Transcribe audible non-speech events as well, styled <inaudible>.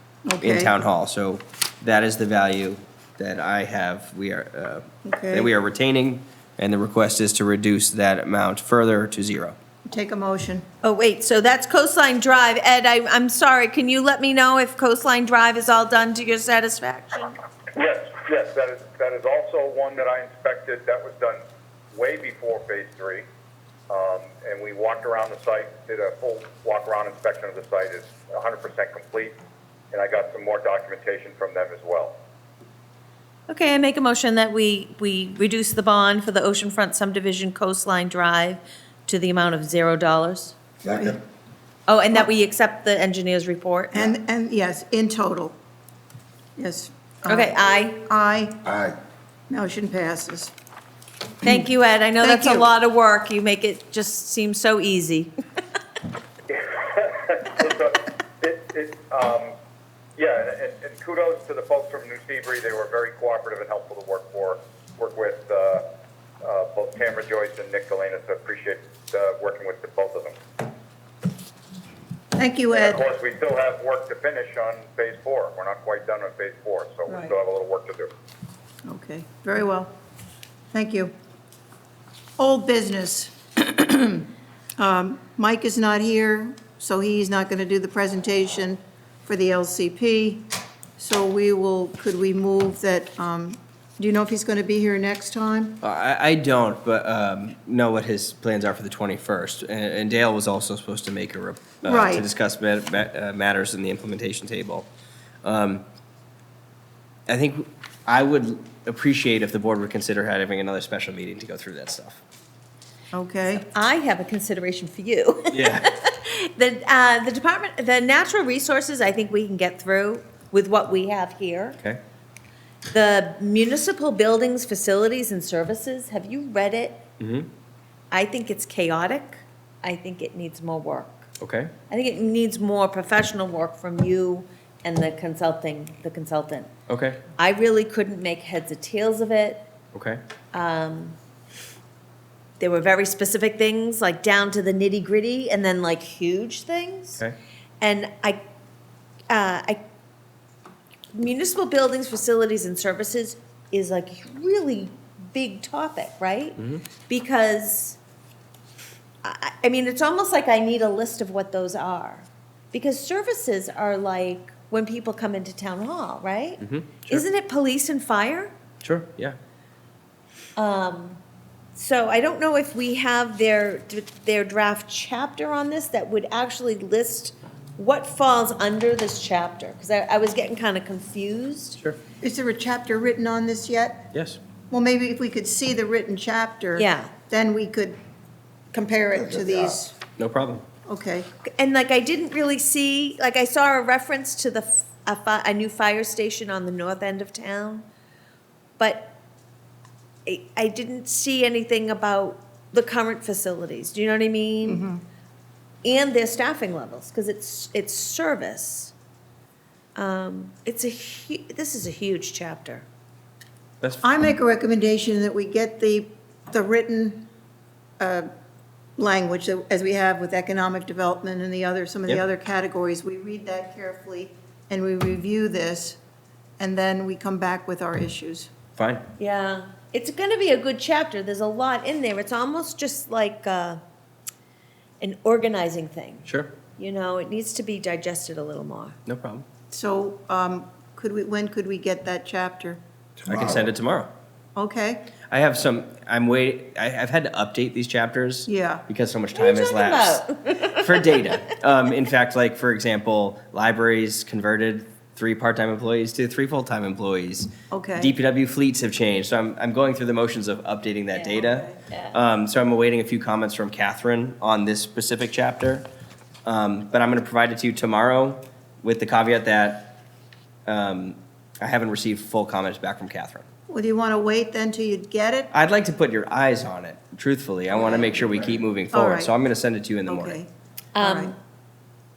in Okay. Town Hall. So that is the value that I have, we are, uh, Okay. that we are retaining, and the request is to reduce that amount further to zero. Take a motion. Oh, wait, so that's Coastline Drive. Ed, I, I'm sorry, can you let me know if Coastline Drive is all done to your satisfaction? Yes, yes, that is, that is also one that I inspected, that was done way before phase three. Um, and we walked around the site, did a full walk-around inspection of the site, it's hundred percent complete, and I got some more documentation from them as well. Okay, I make a motion that we, we reduce the bond for the Oceanfront subdivision Coastline Drive to the amount of zero dollars. Second. Oh, and that we accept the engineer's report? And, and yes, in total. Yes. Uh, Okay, aye. Aye. Aye. Motion passes. Thank you, Ed. I know Thank that's a you. lot of work. You make it just seem so easy. So It, it, um, yeah, and, and kudos to the folks from New Seabury, they were very cooperative and helpful to work for, work with, uh, uh, both Tamara Joyce and Nick Galena, so appreciate, uh, working with the both of them. Thank you, And of Ed. course, we still have work to finish on phase four. We're not quite done on phase four, so we Right. still have a little work to do. Okay, very well. Thank you. Old business. <clears throat> Um, Mike is not here, so he's not going to do the presentation for the LCP. So we will, could we move that, um, do you know if he's going to be here next time? I, I don't, but um, know what his plans are for the 21st. And, and Dale was also supposed to make a, rep- uh, Right. to discuss ma- ma- uh, matters in the implementation table. Um, I think I would appreciate if the board would consider having another special meeting to go through that stuff. Okay, I have a consideration for you. Yeah. <laughs> The, uh, the department, the natural resources, I think we can get through with what we have here. Okay. The municipal buildings, facilities, and services, have you read it? Mm-hmm. I think it's chaotic. I think it needs more work. Okay. I think it needs more professional work from you and the consulting, the consultant. Okay. I really couldn't make heads or tails of it. Okay. There were very specific things, like down to the nitty gritty, and then like huge things. Okay. And I, uh, I, municipal buildings, facilities, and services is like really big topic, right? Because, I, I- I mean, it's almost like I need a list of what those are. Because services are like when people come into town hall, right? sure. Isn't it police and fire? Sure. Yeah. Um, So I don't know if we have their, their draft chapter on this that would actually list what falls under this chapter, because I, I was getting kind of confused. Sure. is there a chapter written on this yet? Yes. Well, maybe if we could see the written chapter. Yeah. Then we could compare it to these, No problem. okay. And like, I didn't really see, like, I saw a reference to the, f- a, fi- a new fire station on the north end of town, but I, I didn't see anything about the current facilities, do you know what I mean? And their staffing levels, because it's, it's service. Um, it's a hu, this is a huge chapter. That's I make a recommendation that we get the, the written uh, language that- as we have with economic development and the other, some of the Yep. other categories. We read that carefully and we review this, and then we come back with our issues. fine. Yeah, it's gonna be a good chapter, there's a lot in there, it's almost just like, uh, an organizing thing. Sure. You know, it needs to be digested a little more. No problem. So um, could we, when could we get that chapter? I can send it tomorrow. Okay, I have some. I'm wait. I, I've had to update these chapters. Yeah. Because so much are you time has talking lapsed <laughs> for data. <laughs> Um, in fact, like for example, libraries converted three part-time employees to three full-time employees. Okay. DPW fleets have changed, so I'm I'm going through the motions of updating that Yeah, data. okay. Um, so I'm awaiting a few comments from Catherine on this specific chapter, um, but I'm going to provide it to you tomorrow with the caveat that um, I haven't received full comments back from Catherine. well, do you want to wait then till you get it? I'd like to put your eyes on it, truthfully. I want to make sure we keep moving All forward, right. so I'm going to send it to you in the morning. Okay, all right.